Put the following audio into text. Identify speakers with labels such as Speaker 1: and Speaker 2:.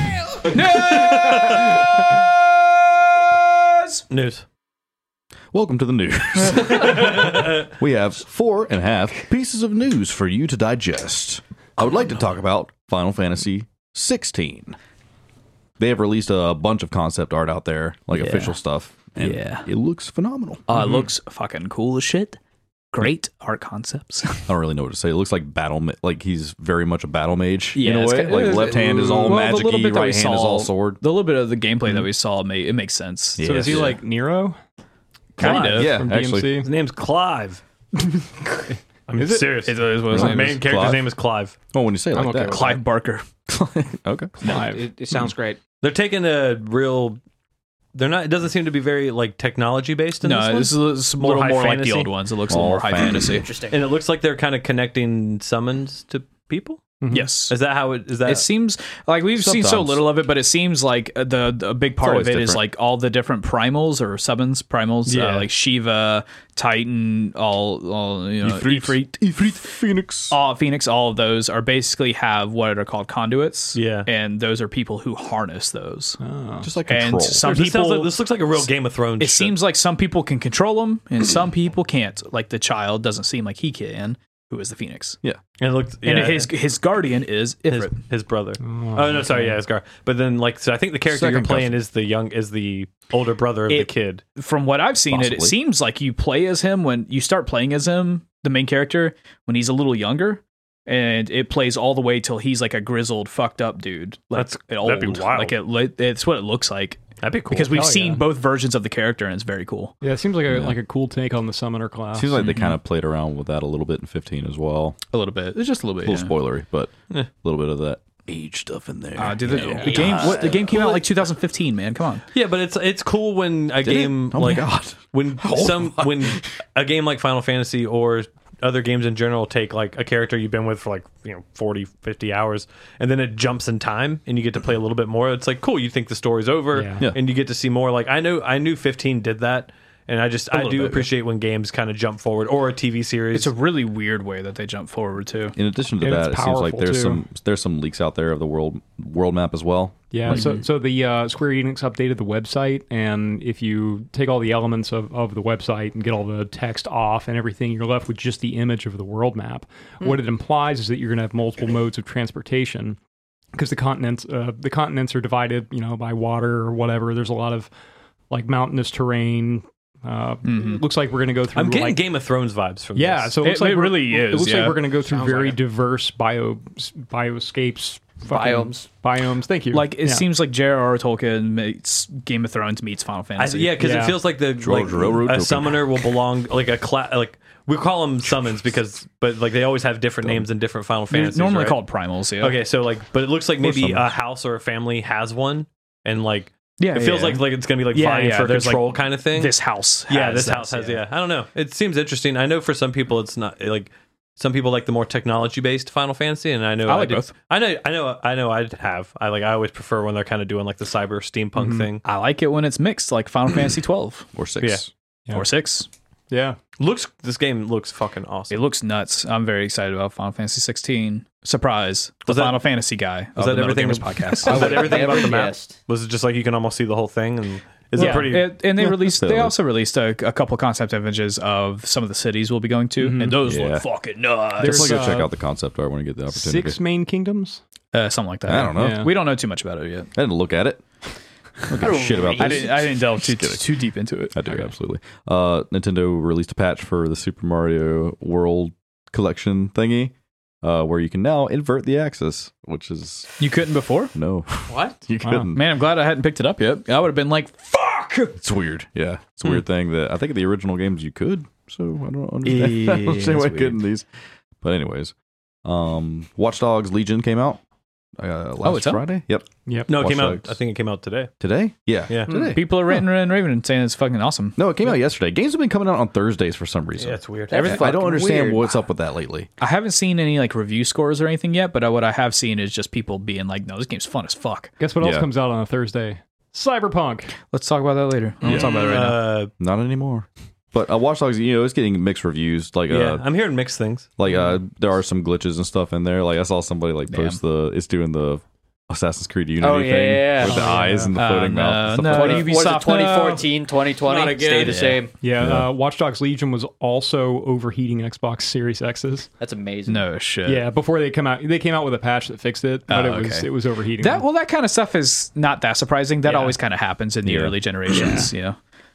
Speaker 1: News.
Speaker 2: Welcome to the news. we have four and a half pieces of news for you to digest. I would like to talk about Final Fantasy 16. They have released a bunch of concept art out there, like official stuff. And
Speaker 3: Yeah.
Speaker 2: It looks phenomenal.
Speaker 3: Uh, it looks fucking cool as shit. Great art concepts.
Speaker 2: I don't really know what to say. It looks like battle, ma- like he's very much a battle mage
Speaker 3: Yeah,
Speaker 2: in a
Speaker 3: it's
Speaker 2: way.
Speaker 3: ki-
Speaker 2: like
Speaker 3: it's-
Speaker 2: left hand is all
Speaker 3: well, the
Speaker 2: magic
Speaker 3: little bit that we
Speaker 2: right hand is all
Speaker 3: saw-
Speaker 2: sword. Mm-hmm.
Speaker 3: The little bit of the gameplay that we saw, made, it makes sense.
Speaker 4: So is he
Speaker 2: Yes.
Speaker 4: like Nero?
Speaker 1: Kind
Speaker 4: of.
Speaker 2: Yeah,
Speaker 4: from
Speaker 2: actually.
Speaker 1: His
Speaker 4: DMC.
Speaker 1: name's Clive. I mean,
Speaker 4: Is it?
Speaker 1: serious.
Speaker 3: It is what his
Speaker 1: My
Speaker 3: name is.
Speaker 1: main character's
Speaker 2: Clive?
Speaker 1: name is Clive.
Speaker 2: Oh, when you say it like
Speaker 4: okay
Speaker 2: that.
Speaker 4: with
Speaker 3: Clive Barker.
Speaker 2: okay.
Speaker 5: It, it sounds great.
Speaker 1: They're taking a real. They're not. It doesn't seem to be very like technology based. In this,
Speaker 3: No,
Speaker 1: one.
Speaker 3: this is a little more,
Speaker 1: high
Speaker 3: more like the
Speaker 1: fantasy.
Speaker 3: old ones. It looks a little
Speaker 2: All
Speaker 3: more high fantasy.
Speaker 6: Interesting.
Speaker 1: and it looks like they're kind of connecting summons to people.
Speaker 3: Yes.
Speaker 2: Mm-hmm.
Speaker 1: Is that how it is? That
Speaker 3: It seems like we've seen so
Speaker 2: Sometimes.
Speaker 3: little of it, but it seems like uh, the, the- a big part of it
Speaker 2: always
Speaker 3: is
Speaker 2: different.
Speaker 3: like all the different primals or summons, primals,
Speaker 1: Yeah.
Speaker 3: uh, like Shiva, Titan, all, all you
Speaker 1: E
Speaker 3: know, Ifrit,
Speaker 2: Phoenix.
Speaker 3: all Phoenix, all of those are basically have what are called conduits.
Speaker 1: Yeah.
Speaker 3: and those are people who harness those.
Speaker 2: Just like
Speaker 3: and
Speaker 2: control.
Speaker 3: some
Speaker 1: this, sounds
Speaker 3: people,
Speaker 1: like, this looks like a real Game of Thrones.
Speaker 3: it seems like some people can control them, and some people can't. Like the child doesn't seem like he can. Who is the Phoenix?
Speaker 1: And it looked.
Speaker 3: And
Speaker 1: yeah.
Speaker 3: his his guardian is
Speaker 1: his,
Speaker 3: Ifrit.
Speaker 1: his brother. Oh, no, sorry, yeah, Isgar. But then, like, so I think the character
Speaker 2: Second
Speaker 1: you're playing is the young, is the older brother of the
Speaker 3: It-
Speaker 1: kid.
Speaker 3: from what I've seen, it, it
Speaker 2: Possibly.
Speaker 3: seems like you play as him when you start playing as him, the main character, when he's a little younger, and it plays all the way till he's like a grizzled, fucked up dude. Like,
Speaker 1: That's-
Speaker 3: an
Speaker 1: that'd be wild. Oh,
Speaker 3: Like it, li- it's what it looks like
Speaker 1: That'd be cool.
Speaker 3: because we've
Speaker 4: Hell
Speaker 3: seen
Speaker 4: yeah.
Speaker 3: both versions of the character, and it's very cool.
Speaker 4: Yeah, it seems like a like a cool take on the summoner class.
Speaker 2: Seems like they kind of played around with that a little bit in 15 as well.
Speaker 3: A little bit, it's just a little
Speaker 2: A
Speaker 3: bit.
Speaker 2: little spoilery, but a little bit of that age stuff in there.
Speaker 3: Uh, dude, the, the game, what the game came out like 2015, man. Come on,
Speaker 1: yeah, but it's it's cool when a game
Speaker 2: Oh my
Speaker 1: like
Speaker 2: God.
Speaker 1: when some when a game like Final Fantasy or other games in general take like a character you've been with for like you know 40 50 hours and then it jumps in time and you get to play a little bit more it's like cool you think the story's over
Speaker 4: Yeah.
Speaker 2: Yeah.
Speaker 1: and you get to see more like i know i knew 15 did that and i just i do appreciate when games kind of jump forward or a tv series
Speaker 3: it's a really weird way that they jump forward too.
Speaker 2: In addition to
Speaker 4: And it's
Speaker 2: that, it seems like
Speaker 4: powerful,
Speaker 2: there's
Speaker 4: too.
Speaker 2: some there's some leaks out there of the world world map as well.
Speaker 4: Yeah,
Speaker 3: mm-hmm.
Speaker 4: so so the uh, Square Enix updated the website, and if you take all the elements of, of the website and get all the text off and everything, you're left with just the image of the world map.
Speaker 3: Mm.
Speaker 4: What it implies is that you're going to have multiple modes of transportation because the continents uh, the continents are divided, you know, by water or whatever. There's a lot of like mountainous terrain. Uh,
Speaker 3: Mm-hmm.
Speaker 4: It looks like we're going to go through.
Speaker 1: i'm getting
Speaker 4: like,
Speaker 1: game of thrones vibes from
Speaker 4: yeah,
Speaker 1: this.
Speaker 4: so it, looks
Speaker 3: It-
Speaker 4: like
Speaker 3: it
Speaker 4: we're-
Speaker 3: really
Speaker 4: It
Speaker 3: is,
Speaker 4: looks
Speaker 3: yeah.
Speaker 4: like we're going to go through very diverse bio bioscapes. fucking-
Speaker 6: Biomes.
Speaker 4: biomes. Thank you.
Speaker 3: Like it
Speaker 4: Yeah.
Speaker 3: seems like J.R.R. Tolkien meets Game of Thrones meets Final
Speaker 1: I,
Speaker 3: Fantasy.
Speaker 1: yeah, because it
Speaker 4: Yeah.
Speaker 1: feels like the like,
Speaker 2: draw, draw,
Speaker 1: a
Speaker 2: draw.
Speaker 1: summoner will belong like a cla- like we call them summons because but like they always have different names in different Final
Speaker 3: They're
Speaker 1: Fantasies.
Speaker 3: normally
Speaker 1: right?
Speaker 3: called primals. Yeah.
Speaker 1: okay, so like but it looks like maybe a
Speaker 2: summons.
Speaker 1: house or a family has one and like
Speaker 3: Yeah,
Speaker 1: it feels
Speaker 3: yeah.
Speaker 1: like like it's gonna be like
Speaker 3: Yeah,
Speaker 1: vying
Speaker 3: yeah,
Speaker 1: for
Speaker 3: there's, like,
Speaker 1: control kind of thing.
Speaker 3: this house.
Speaker 1: yeah,
Speaker 3: has
Speaker 1: this
Speaker 3: that,
Speaker 1: house has yeah. I don't know. It seems interesting. I know for some people it's not like Some people like the more technology based Final Fantasy, and I know
Speaker 3: I like
Speaker 1: did-
Speaker 3: both.
Speaker 1: I know, I know, I know. I have. I like. I always prefer when they're kind of doing like the cyber steampunk thing.
Speaker 3: I like it when it's mixed, like Final Fantasy 12
Speaker 2: or six.
Speaker 3: or 6.
Speaker 4: Yeah.
Speaker 1: Looks. This game looks fucking awesome.
Speaker 3: It looks nuts. I'm very excited about Final Fantasy 16. Surprise, the
Speaker 1: Was that-
Speaker 3: Final Fantasy guy.
Speaker 1: was
Speaker 3: of
Speaker 1: that
Speaker 3: the Metal
Speaker 1: everything-
Speaker 3: Gamers podcast?
Speaker 1: Is that everything
Speaker 6: never
Speaker 1: about the map?
Speaker 6: guessed.
Speaker 1: Was it just like you can almost see the whole thing? And is it
Speaker 3: Yeah,
Speaker 1: pretty?
Speaker 3: and- and they released.
Speaker 2: that's
Speaker 3: They
Speaker 2: it.
Speaker 3: also released a, a couple concept images of some of the cities we'll be going to,
Speaker 1: Mm-hmm.
Speaker 3: and those
Speaker 2: Yeah.
Speaker 3: look fucking nuts.
Speaker 4: There's,
Speaker 2: Definitely go check
Speaker 4: uh,
Speaker 2: out the concept art when you get the opportunity.
Speaker 4: Six main kingdoms?
Speaker 3: Uh, something like that.
Speaker 2: I don't know.
Speaker 4: Yeah.
Speaker 3: We don't know too much about it yet.
Speaker 2: I didn't look at it. Look at shit about
Speaker 3: I
Speaker 2: this.
Speaker 3: didn't. I didn't delve too too deep into it.
Speaker 2: I do absolutely. Uh, Nintendo released a patch for the Super Mario World collection thingy, uh, where you can now invert the axis, which is
Speaker 3: You couldn't before.
Speaker 2: no,
Speaker 5: What?
Speaker 2: you couldn't.
Speaker 3: Man, I'm glad I hadn't picked it up yet. I would have been like, "Fuck!"
Speaker 2: It's weird. Yeah,
Speaker 6: Hmm.
Speaker 2: it's a weird thing that I think the original games you could. So I don't understand. I don't understand why I couldn't these. But anyways, um, Watch Dogs Legion came out uh, last
Speaker 3: Oh, it's out?
Speaker 2: Friday. Yep,
Speaker 4: Yep.
Speaker 1: no, it
Speaker 2: Watch
Speaker 1: came out.
Speaker 2: Dogs.
Speaker 1: I think it came out today.
Speaker 2: today. Yeah,
Speaker 1: Yeah.
Speaker 6: Hmm.
Speaker 2: today.
Speaker 3: People are ranting and raving and saying it's fucking awesome.
Speaker 2: No, it came out yesterday. Games have been coming out on Thursdays for some reason.
Speaker 1: Yeah, it's weird.
Speaker 6: Everything-
Speaker 2: I don't
Speaker 6: fucking
Speaker 2: understand
Speaker 6: weird.
Speaker 2: what's up with that lately.
Speaker 3: I haven't seen any like review scores or anything yet, but I, what I have seen is just people being like, "No, this game's fun as fuck."
Speaker 4: Guess what else
Speaker 2: Yeah.
Speaker 4: comes out on a Thursday? Cyberpunk.
Speaker 3: Let's talk about that later. I don't wanna talk about it right now.
Speaker 1: Uh,
Speaker 2: Not anymore. But uh, Watch Dogs, you know, it's getting mixed reviews. Like,
Speaker 1: yeah,
Speaker 2: uh,
Speaker 1: I'm hearing mixed things.
Speaker 2: like uh, there are some glitches and stuff in there. Like, I saw somebody like post the it's doing the Assassin's Creed Unity
Speaker 6: Oh, yeah,
Speaker 2: thing
Speaker 6: yeah,
Speaker 2: with the
Speaker 6: yeah.
Speaker 2: eyes and the floating
Speaker 3: Uh, no,
Speaker 2: mouth. and stuff
Speaker 3: no.
Speaker 2: like
Speaker 3: What do you-
Speaker 2: that.
Speaker 6: What is it,
Speaker 3: Ubisoft, uh,
Speaker 6: 2014, 2020, stay the same.
Speaker 4: Yeah, Uh, Watch Dogs Legion was also overheating Xbox Series X's.
Speaker 6: That's amazing.
Speaker 3: No shit.
Speaker 4: Yeah, before they come out, they came out with a patch that fixed it, but
Speaker 3: Oh,
Speaker 4: it was
Speaker 3: Uh, okay.
Speaker 4: it was overheating.
Speaker 3: That well, that kind of stuff is not that surprising. That
Speaker 4: Yeah.
Speaker 3: always kind of happens in the early generations. Yeah.